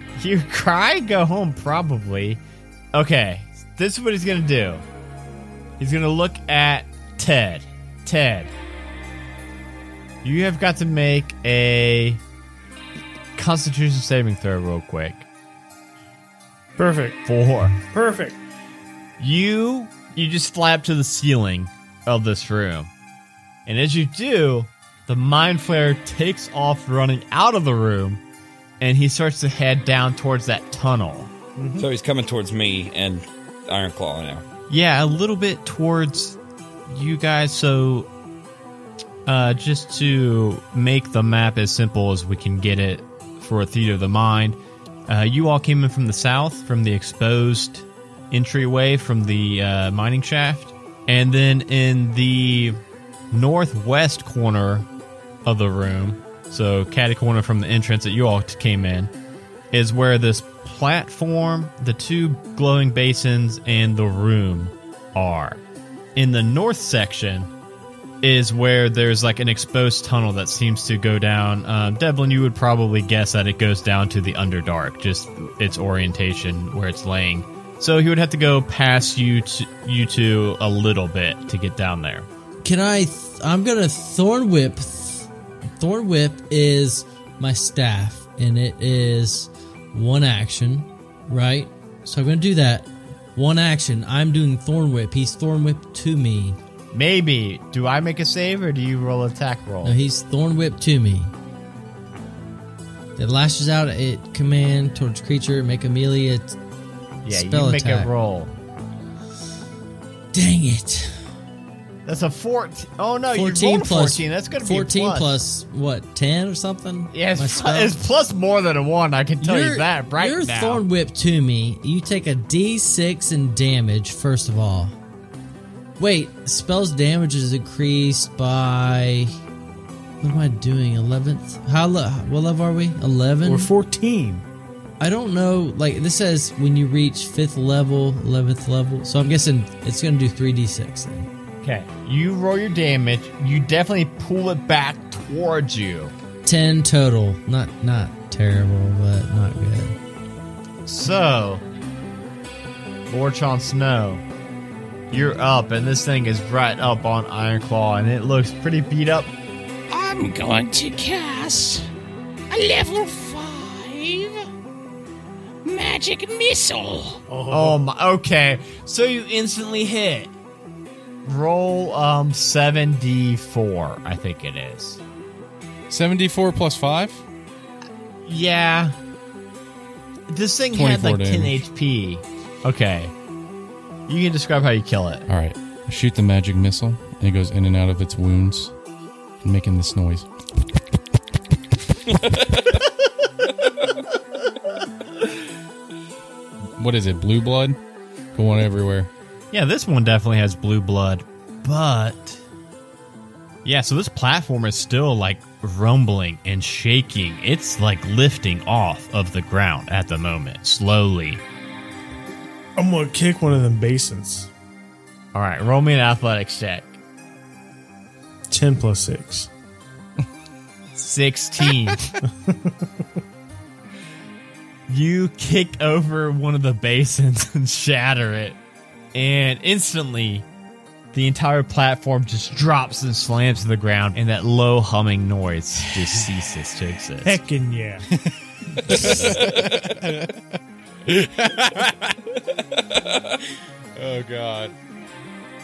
You cry, go home, probably. Okay, this is what he's gonna do. He's gonna look at Ted. Ted, you have got to make a Constitution saving throw real quick. Perfect. Four. Perfect. You you just fly up to the ceiling of this room, and as you do, the mind flare takes off running out of the room, and he starts to head down towards that tunnel. So he's coming towards me and Iron Claw now. Yeah, a little bit towards you guys. So, uh, just to make the map as simple as we can get it for a theater of the mind, uh, you all came in from the south, from the exposed entryway from the uh, mining shaft. And then in the northwest corner of the room, so catty corner from the entrance that you all t- came in, is where this platform, the two glowing basins, and the room are. In the north section is where there's like an exposed tunnel that seems to go down. Um, Devlin, you would probably guess that it goes down to the Underdark, just its orientation where it's laying. So he would have to go past you to, you two a little bit to get down there. Can I? Th I'm gonna thorn whip. Th thorn whip is my staff, and it is one action, right? So I'm gonna do that. One action. I'm doing thorn whip. He's thorn whip to me. Maybe. Do I make a save or do you roll attack roll? No, he's thorn whip to me. It lashes out at command towards creature. Make Amelia. T- yeah, spell you make attack. a roll. Dang it. That's a 14. Oh no, you 14 rolled a plus 14. That's going to be a 14 plus. plus what 10 or something Yeah, My it's, pl- spell? it's plus more than a one. I can tell you You're- that right you're now. thorn whip to me you take a d6 in damage first of all wait spells damage is increased by what am i doing 11th how le- what level are we 11 We're 14. I don't know. Like this says, when you reach fifth level, eleventh level. So I'm guessing it's going to do three d six. then. Okay, you roll your damage. You definitely pull it back towards you. Ten total. Not not terrible, but not good. So, Lord Chon Snow, you're up, and this thing is right up on Ironclaw, and it looks pretty beat up. I'm going to cast a level 5 magic missile. Oh my. Okay, so you instantly hit. Roll um 7d4, I think it is. 74 plus 5? Yeah. This thing had 24 like 10 damage. HP. Okay. You can describe how you kill it. All right. I shoot the magic missile, and it goes in and out of its wounds, and making this noise. what is it? Blue blood? Going everywhere. Yeah, this one definitely has blue blood, but yeah, so this platform is still like rumbling and shaking. It's like lifting off of the ground at the moment, slowly. I'm going to kick one of them basins. All right, roll me an athletics check. 10 plus 6. 16. you kick over one of the basins and shatter it. And instantly, the entire platform just drops and slams to the ground, and that low humming noise just ceases to exist. Heckin' yeah. Oh, God.